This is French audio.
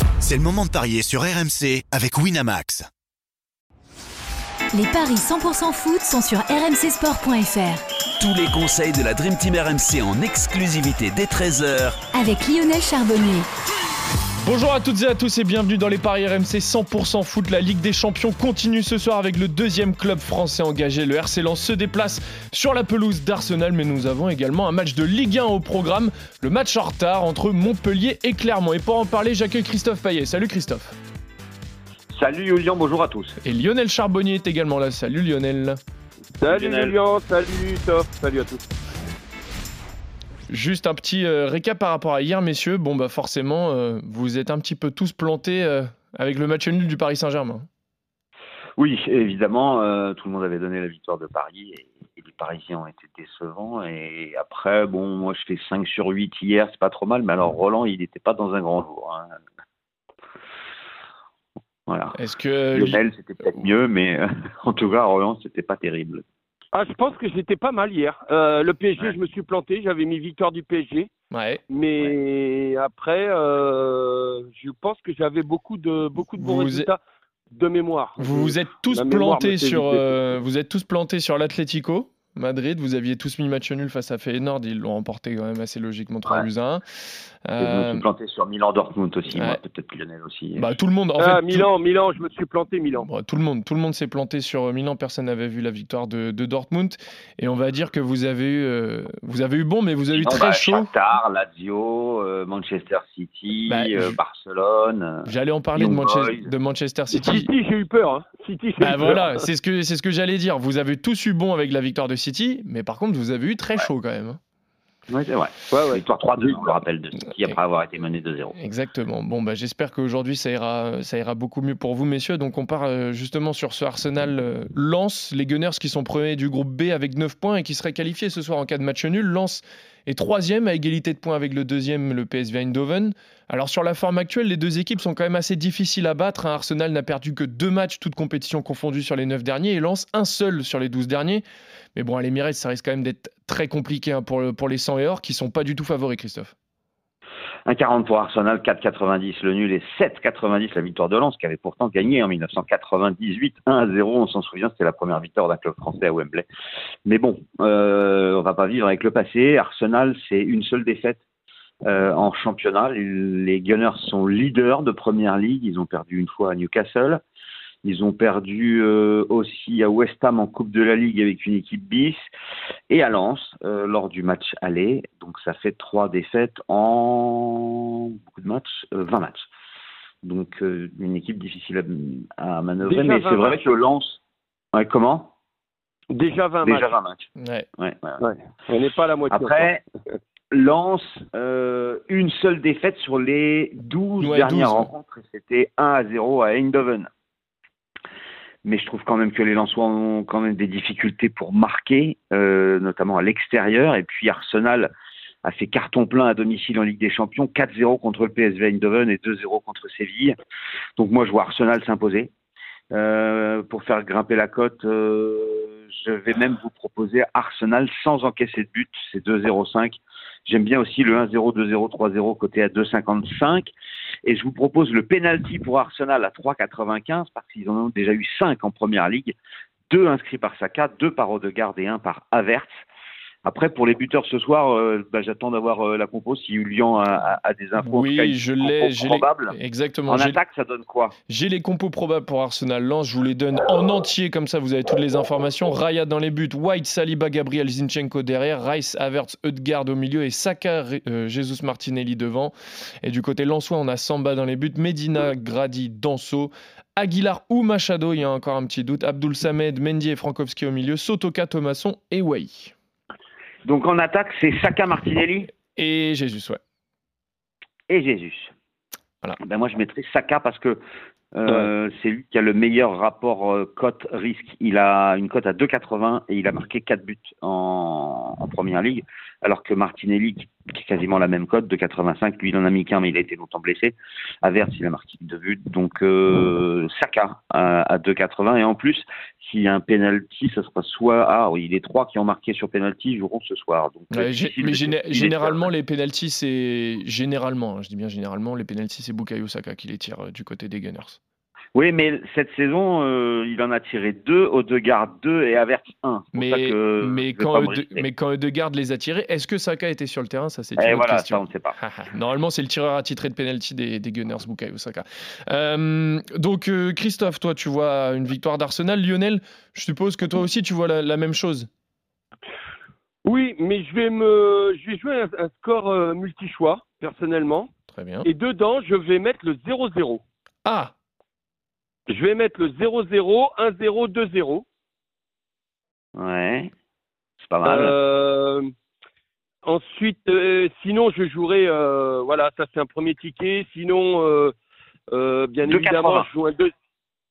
C'est le moment de parier sur RMC avec Winamax. Les paris 100% foot sont sur rmcsport.fr. Tous les conseils de la Dream Team RMC en exclusivité dès 13h Avec Lionel Charbonnier. Bonjour à toutes et à tous et bienvenue dans les paris RMC 100% foot. La Ligue des Champions continue ce soir avec le deuxième club français engagé. Le RC Lens se déplace sur la pelouse d'Arsenal, mais nous avons également un match de Ligue 1 au programme, le match en retard entre Montpellier et Clermont. Et pour en parler, j'accueille Christophe Payet. Salut Christophe. Salut Julien, bonjour à tous. Et Lionel Charbonnier est également là. Salut Lionel. Salut Julien, salut Top, salut à tous. Juste un petit euh, récap par rapport à hier, messieurs. Bon, bah forcément, euh, vous êtes un petit peu tous plantés euh, avec le match nul du Paris Saint-Germain. Oui, évidemment, tout le monde avait donné la victoire de Paris et, les Parisiens ont été décevants. Et après, bon, moi je fais 5 sur 8 hier, c'est pas trop mal, mais alors Roland, il n'était pas dans un grand jour. Hein. Voilà. Est-ce que. Lionel, c'était peut-être mieux, mais en tout cas, Roland, c'était pas terrible. Ah, je pense que j'étais pas mal hier. Euh, le PSG, je me suis planté. J'avais mis victoire du PSG. Ouais. Mais après, euh, je pense que j'avais beaucoup de beaucoup de bons résultats de mémoire. Vous vous êtes tous plantés sur. Euh, vous êtes tous plantés sur l'Atlético. Madrid, vous aviez tous mis match nul face à Feyenoord, ils l'ont remporté quand même assez logiquement 3 buts à 1. Euh... je me suis planté sur Milan Dortmund aussi, peut-être Lionel aussi. Bah, tout le monde. En ah, fait, Milan, Milan, je me suis planté Milan. tout le monde, tout le monde s'est planté sur Milan. Personne n'avait vu la victoire de, Dortmund. Et on va dire que vous avez eu, euh, vous avez eu bon, mais vous avez eu très bah, chaud. Shakhtar, Lazio, euh, Manchester City, bah, euh, Barcelone. J'allais en parler de, de, Manchester City. City, j'ai eu peur. Hein. City, bah, voilà, c'est ce que c'est ce que j'allais dire. Vous avez tous eu bon avec la victoire de City, mais par contre, vous avez eu très chaud quand même. Hein. Oui, c'est vrai. Ouais, Victoire 3-2, je me rappelle, de City après avoir été mené 2-0. Exactement. Bon, bah, j'espère qu'aujourd'hui, ça ira, ça ira beaucoup mieux pour vous, messieurs. Donc, on part euh, justement sur ce Arsenal euh, Lance, les Gunners qui sont premiers du groupe B avec 9 points et qui seraient qualifiés ce soir en cas de match nul. Lance est troisième à égalité de points avec le deuxième, le PSV Eindhoven. Alors, sur la forme actuelle, les deux équipes sont quand même assez difficiles à battre. Hein. Arsenal n'a perdu que deux matchs, toutes compétitions confondues sur les 9 derniers, et Lance un seul sur les 12 derniers. Mais bon, à l'Emirates, ça risque quand même d'être très compliqué hein, pour, pour les 100 et or qui sont pas du tout favoris, Christophe. 1,40 pour Arsenal, 4,90 le nul et 7,90 la victoire de Lens, qui avait pourtant gagné en 1998 1-0. On s'en souvient, c'était la première victoire d'un club français à Wembley. Mais bon, euh, on va pas vivre avec le passé. Arsenal, c'est une seule défaite euh, en championnat. Les Gunners sont leaders de première ligue. Ils ont perdu une fois à Newcastle. Ils ont perdu euh, aussi à West Ham en Coupe de la Ligue avec une équipe bis et à Lens euh, lors du match aller. Donc ça fait trois défaites en beaucoup de matchs, 20 euh, matchs. Donc une équipe difficile à, manœuvrer. mais c'est vrai que Lens. comment? Déjà 20 Déjà matchs. 20 matchs. Ouais. Ouais, On n'est pas à la moitié. Après, Lens, une seule défaite sur les 12 dernières rencontres, c'était 1 à 0 à Eindhoven mais je trouve quand même que les Lensois ont quand même des difficultés pour marquer, euh, notamment à l'extérieur. Et puis Arsenal a fait carton plein à domicile en Ligue des Champions, 4-0 contre le PSV Eindhoven et 2-0 contre Séville. Donc moi je vois Arsenal s'imposer. Euh, pour faire grimper la cote, euh, je vais même vous proposer Arsenal sans encaisser de but, c'est 2-0-5. J'aime bien aussi le 1-0, 2-0, 3-0 côté à 2,55. Et je vous propose le penalty pour Arsenal à 3,95 parce qu'ils en ont déjà eu 5 en première ligue. Deux inscrits par Saka, deux par Odegaard et un par Havertz. Après, pour les buteurs ce soir, euh, bah, j'attends d'avoir euh, la compo. Si Julien a, des infos, oui, je l'ai, probable. Exactement. En attaque, ça donne quoi? J'ai les compos probables pour Arsenal. Lens, je vous les donne en entier, comme ça vous avez toutes les informations. Raya dans les buts, White, Saliba, Gabriel, Zinchenko derrière, Rice, Havertz, Eudgard au milieu et Saka, euh, Jesus Martinelli devant. Et du côté lensois, on a Samba dans les buts, Medina, Grady, Danso. Aguilar ou Machado, il y a encore un petit doute. Abdul Samed, Mendy et Frankowski au milieu. Sotoka, Thomasson et Way. Donc en attaque, c'est Saka Martinelli Et Jésus, ouais. Et Jésus. Voilà. Ben moi, je mettrais Saka parce que Euh, c'est lui qui a le meilleur rapport euh, cote-risque. Il a une cote à 2,80 et il a marqué 4 buts en, en première ligue, alors que Martinelli, qui est quasiment la même cote, de 85, lui il en a mis qu'un, mais il a été longtemps blessé. Averse, il a marqué 2 buts. Donc euh, Saka à, à 2,80 et en plus, s'il y a un penalty, ce sera soit ah oui, les trois qui ont marqué sur penalty joueront ce soir. Donc, ouais, mais généralement les penalties c'est généralement, hein, je dis bien généralement les penalties c'est Bukayo Saka qui les tire du côté des Gunners. Oui, mais cette saison, euh, il en a tiré deux, Odegaard 2 et Avert 1. Mais, mais, quand mais quand Odegaard les a tirés, est-ce que Saka était sur le terrain? Ça, c'est une eh voilà, question. Ça, on ne sait pas. Normalement, c'est le tireur attitré de penalty des, des Gunners, Bukayo Saka. Euh, donc, euh, Christophe, toi, tu vois une victoire d'Arsenal. Lionel, je suppose que toi aussi, tu vois la, même chose. Oui, mais je vais, me, je vais jouer un, un score multi-choix, personnellement. Très bien. Et dedans, je vais mettre le 0-0. Ah je vais mettre le 0-0, 1-0, 2-0. Ouais, c'est pas mal. Euh, ensuite, euh, sinon, je jouerai. Euh, voilà, ça c'est un premier ticket. Sinon, bien évidemment, je joue un 2.